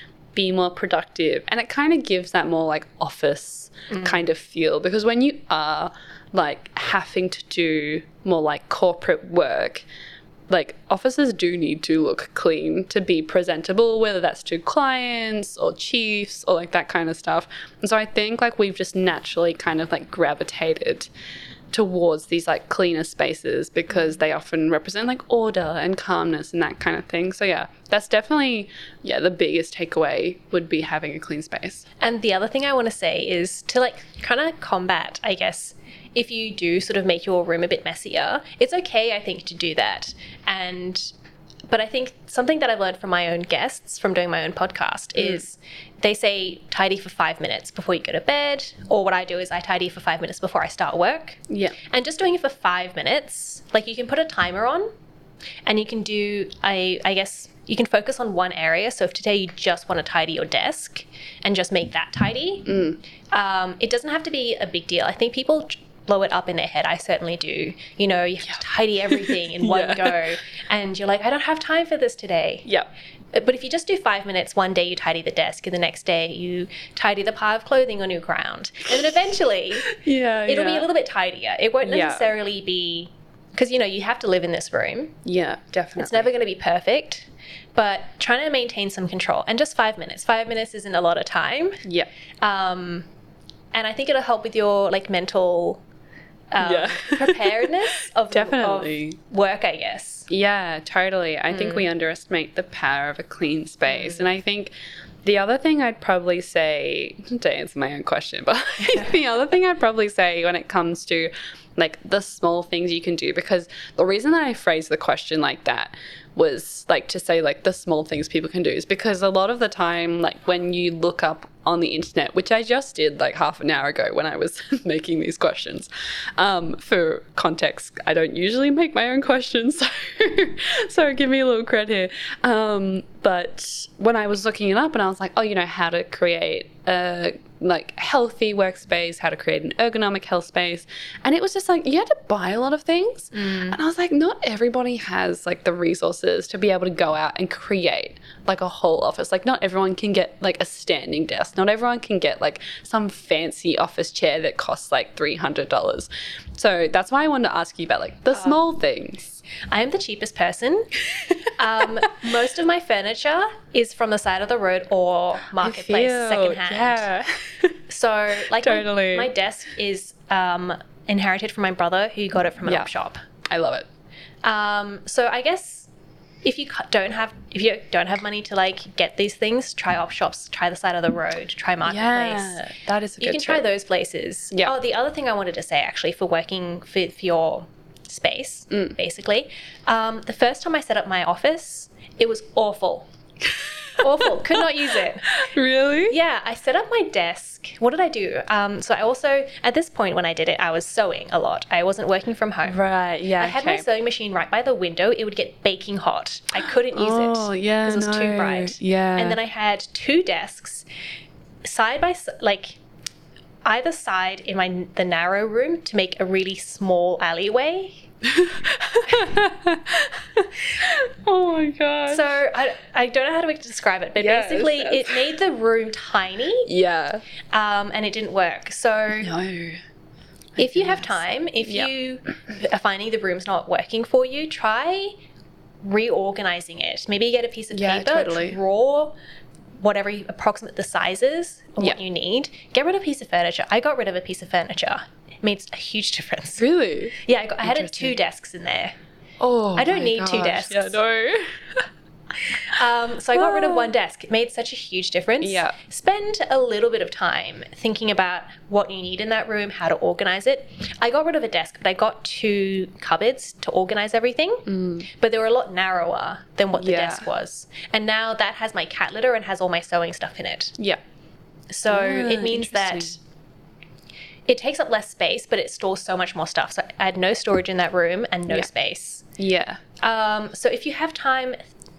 be more productive. And it kind of gives that more like office kind of feel because when you are like having to do more like corporate work, like offices do need to look clean to be presentable whether that's to clients or chiefs or like that kind of stuff and so i think like we've just naturally kind of like gravitated towards these like cleaner spaces because they often represent like order and calmness and that kind of thing so yeah that's definitely yeah the biggest takeaway would be having a clean space And the other thing I want to say is to like kind of combat, I guess, if you do sort of make your room a bit messier, it's okay, I think, to do that. And but I think something that I've learned from my own guests from doing my own podcast is they say tidy for five minutes before you go to bed. Or what I do is I tidy for five minutes before I start work. yeah And just doing it for five minutes, like you can put a timer on and you can do, I, I guess, you can focus on one area. So if today you just want to tidy your desk and just make that tidy, Mm. um, it doesn't have to be a big deal. I think people t- blow it up in their head. I certainly do. You know, you have to tidy everything in one Yeah. go. And you're like, I don't have time for this today. yeah But if you just do five minutes, one day you tidy the desk, and the next day you tidy the pile of clothing on your ground, and then eventually Yeah. it'll yeah. be a little bit tidier. It won't Yeah. necessarily be because you know you have to live in this room. Yeah, definitely. It's never going to be perfect, but trying to maintain some control and just five minutes. Five minutes isn't a lot of time, Yeah. um, and I think it'll help with your like mental um, Yeah. preparedness of of Definitely. work, I guess. Yeah, totally. I think we underestimate the power of a clean space. And I think the other thing I'd probably say, to answer my own question, but the other thing I'd probably say when it comes to like the small things you can do, because the reason that I phrased the question like that was like to say like the small things people can do is because a lot of the time, like when you look up on the internet, which I just did like half an hour ago when I was making these questions. Um, for context, I don't usually make my own questions, so, so give me a little credit here. Um, but when I was looking it up and I was like, oh, you know, how to create a like healthy workspace, how to create an ergonomic health space. And it was just like you had to buy a lot of things. Mm. And I was like, not everybody has like the resources to be able to go out and create like a whole office. Like not everyone can get like a standing desk. Not everyone can get like some fancy office chair that costs like $300. So that's why I wanted to ask you about like Uh, the small things. I am the cheapest person. um, most of my furniture is from the side of the road or marketplace Feel, secondhand. Yeah. So, like, my- Totally. my, desk is um, inherited from my brother who got it from an Yeah. op shop. I love it. Um, so, I guess if you ca- don't have if you don't have money to like get these things, try op shops, try the side of the road, try marketplace. Yeah. That is a You good can try tip. those places. Yeah. Oh, the other thing I wanted to say actually for working for, for your space, Mm. basically, um, the first time I set up my office, it was awful. awful. Could not use it. Really? Yeah, I set up my desk. What did I do? Um, so I also, at this point when I did it, I was sewing a lot. I wasn't working from home. Right. Yeah. I had my sewing machine right by the window. It would get baking hot. I couldn't use it. Oh, yeah, 'cause it was no. too bright. Yeah. And then I had two desks, side by s- like either side in my the narrow room to make a really small alleyway. oh my god. So I, I don't know how to describe it, but Yes, basically that's- it made the room tiny, yeah. um, and it didn't work. So No. if you have time, if Yeah. you are finding the room's not working for you, try reorganizing it. Maybe get a piece of Yeah, paper, totally. draw whatever you, approximate the sizes of what Yeah. you need. Get rid of a piece of furniture. I got rid of a piece of furniture. It made a huge difference. Really? Yeah, I, got, I had Interesting. two desks in there. Oh. I don't need two desks. Yeah, no. Um, so I got rid of Wow. one desk. It made such a huge difference. Ah. Yeah. Spend a little bit of time thinking about what you need in that room, how to organize it. I got rid of a desk, but I got two cupboards to organize everything. But they were a lot narrower than what the Mm. Yeah. desk was. And now that has my cat litter and has all my sewing stuff in it. Yeah. So it Ah, means that interesting. it takes up less space, but it stores so much more stuff. So I had no storage in that room and no Yeah. space. Yeah. Um, so if you have time,